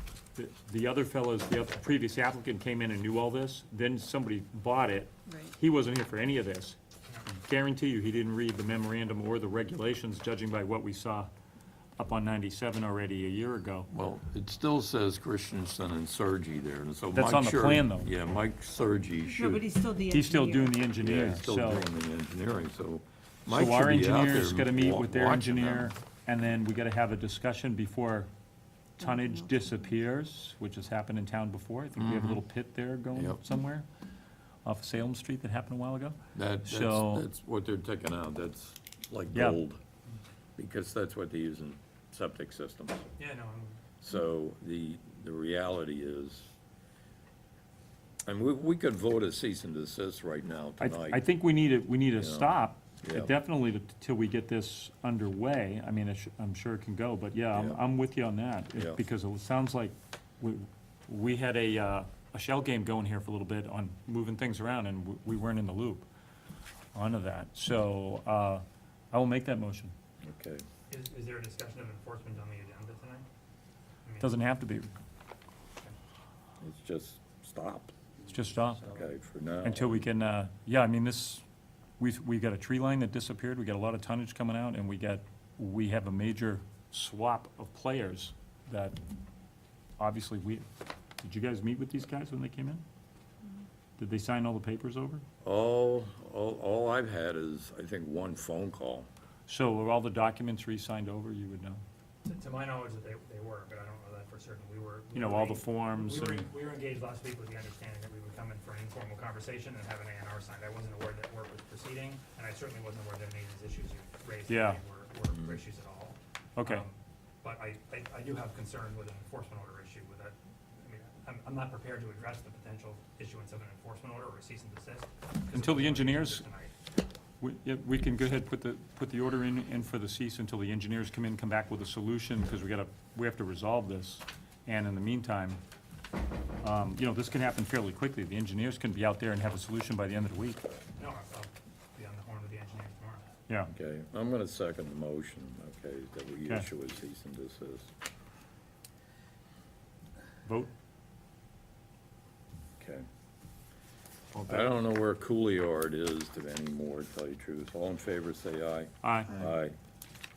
the- the other fellows, the oth- previous applicant came in and knew all this, then somebody bought it. Right. He wasn't here for any of this. Guarantee you, he didn't read the memorandum or the regulations, judging by what we saw up on 97 already a year ago. Well, it still says Christensen and Sergi there, and so Mike That's on the Sher- plan, though. Yeah, Mike Sergi No, should. but he's still the engineer. He's still doing the Yeah, engineering, he's still so. doing the engineering, so Mike So our should be out engineer's there gotta meet wa- with their watching them. engineer, and then we gotta have a discussion before tonnage disappears, which has happened in town before. I think we have a little pit there going Mm-hmm. Yep. somewhere off Salem Street that happened a while ago. That, that's, So- that's what they're taking out, that's like Yeah. gold, because that's what they use in septic systems. Yeah, no, I'm- So the, the reality is, and we, we could vote a cease and desist right now I, tonight. I think we need it, we need to stop, uh, Yeah. definitely to- till we get this underway. I mean, it sh- I'm sure it can go, but yeah, I'm, Yeah. I'm with you on that. It- Yeah. Because it sounds like we, we had a, uh, a shell game going here for a little bit on moving things around and w- we weren't in the loop onto that. So, uh, I will make that motion. Okay, is, is there a discussion of enforcement on the agenda tonight? I mean, Doesn't have to be, it's just stop, it's just stop okay, for now. until we can, uh, yeah, I mean, this, we've, we got a tree line that disappeared, we got a lot of tonnage coming out and we got, we have a major swap of players that obviously we, did you guys meet with these guys when they came in? Did they sign all the papers over? All, all, all I've had is, I think, one phone call. So were all the documents re-signed over, you would know? To to my knowledge, that they, they were, but I don't know that for certain. We were. we You know, were all the en- forms We were, and, en- we were engaged last week with the understanding that we would come in for an informal conversation and have an A and R signed. I wasn't aware that work was proceeding, and I certainly wasn't aware that any of these issues you raised Yeah. tonight were, Mm-hmm. were issues at all. okay, Um, But I, I, I do have concern with an enforcement order issue with that. I mean, I'm, I'm not prepared to address the potential issuance of an enforcement order or a cease and desist. 'cause of Until the what we engineers- did tonight. we, yeah, we can go ahead, put the, put the order in, in for the cease until the engineers come in, come back with a solution, because we gotta, we have to resolve this. And in the meantime, um, you know, this can happen fairly quickly, the engineers can be out there and have a solution by the end of the week, No, I'll I'll be on the horn with the engineers tomorrow. yeah. Okay, I'm gonna second the motion, okay, that we Okay. issue a cease and desist. Vote, Okay. I don't know where Cooleyard is to anymore, to tell you the truth. All in favor, say aye. aye, Aye.